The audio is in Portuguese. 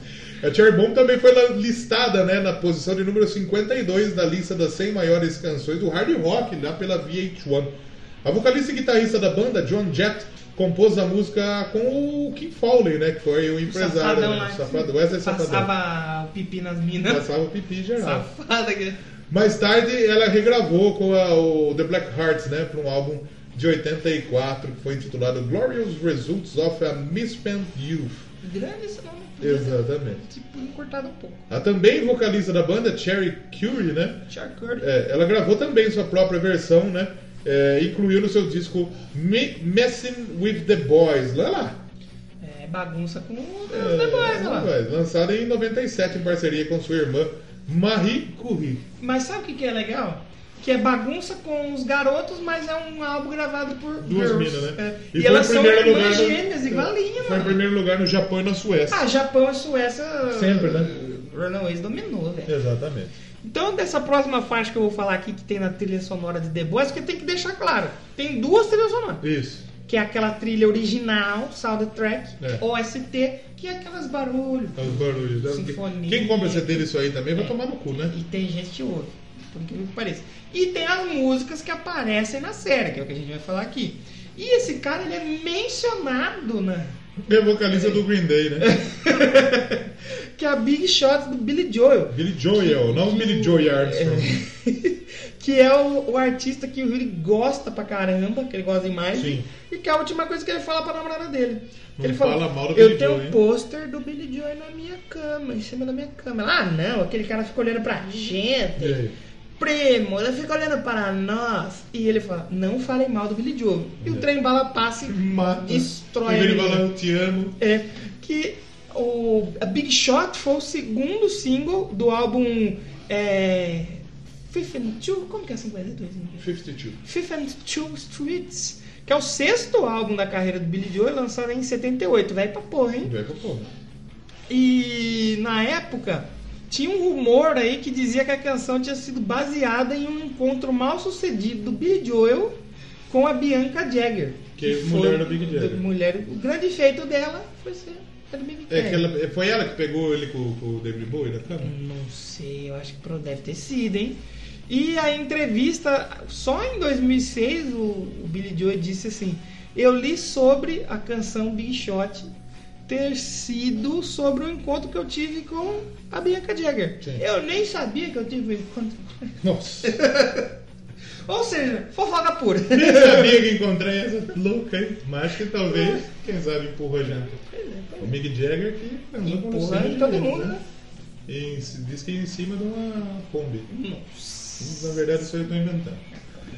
A Cherry Bomb também foi la- listada né, na posição de número 52 da lista das 100 maiores canções do hard rock lá pela VH1. A vocalista e guitarrista da banda, John Jett, compôs a música com o Kim Fowley, né, que foi o empresário, Safadão né, lá. o safado, Wesley Safadão. Passava o pipi nas minas. Passava o pipi geral. Safada que. é Mais tarde, ela regravou com a- o The Black Hearts, né, para um álbum de 84 que foi intitulado Glorious Results of a Misspent Youth. Grande esse nome. podia ser, Exatamente. Tipo, encurtado um pouco. A também vocalista da banda, Cherry Curie, né, Charcord. é, ela gravou também sua própria versão, né, é, incluiu no seu disco Me Messing with the Boys, lá lá. É. bagunça com o É, The Boys, lá. rapaz, lançada em 97 em parceria com sua irmã Marie Curie. Mas sabe o que, que é legal? Que que é bagunça com os garotos, mas é um álbum gravado por Duas girls. minas, né? É. E, foi elas em são primeiro irmãs lugar no- gêmeas, igualinha, Foi em mano. primeiro lugar no Japão e na Suécia. Ah, Japão e Suécia. Sempre, né? Runaways dominou, velho. Exatamente. Então, dessa próxima faixa que eu vou falar aqui, que tem na trilha sonora de The Boys, porque tem que deixar claro: tem duas trilhas sonoras. Isso. Que é aquela trilha original, soundtrack, É. OST, que é aquelas barulhos. Os barulhos. né? Sinfonia. É. Quem compra CD disso aí também vai tomar no cu, né? E tem gente que ouve, por incrível que pareça. E tem as músicas que aparecem na série, que é o que a gente vai falar aqui. E esse cara, ele é mencionado, né? É vocalista do Green Day, né? que é a Big Shot do Billy Joel. Billy Joel, não Billy Joel Armstrong. É. que é o, o artista que o Willy gosta pra caramba, que ele gosta demais. Sim. E que é a última coisa que ele fala pra namorada dele. Não ele fala mal do Eu Billy tenho Joel, um hein?" pôster do Billy Joel na minha cama, em cima da minha cama. Ela, Ah, não, aquele cara fica olhando pra gente. E aí? Primo, ele fica olhando para nós. E ele fala, não falem mal do Billy Joel. E o trem bala passa e Mata. destrói E Ele ele. fala, eu te amo. É que o a Big Shot foi o segundo single do álbum é, 52, como que é 52? 52. 52 Streets, que é o sexto álbum da carreira do Billy Joel, lançado em 78, velho pra porra, hein? Vai pra porra. E na época tinha um rumor aí que dizia que a canção tinha sido baseada em um encontro mal sucedido do Billy Joel com a Bianca Jagger. Que é mulher do Mick Jagger. mulher- o grande feito dela foi ser a do Mick É, Jagger. que ela- foi ela que pegou ele com, com o David Bowie na cama? Não sei, eu acho que pro- deve ter sido, hein? E a entrevista, só em 2006 o, o Billy Joel disse assim: Eu li sobre a canção Big Shot ter sido sobre o encontro que eu tive com a Bianca Jagger. Sim. Eu nem sabia que eu tive um encontro. Nossa. Ou seja, fofoca pura. Nem sabia que encontrei essa louca aí. Mas que talvez, quem sabe, empurra a janta. O Mick Jagger que casou com Empurra Lucinda todo Dias, mundo, né? né? E se- diz que é em cima de uma Kombi. Nossa. Na verdade, isso aí eu tô inventando.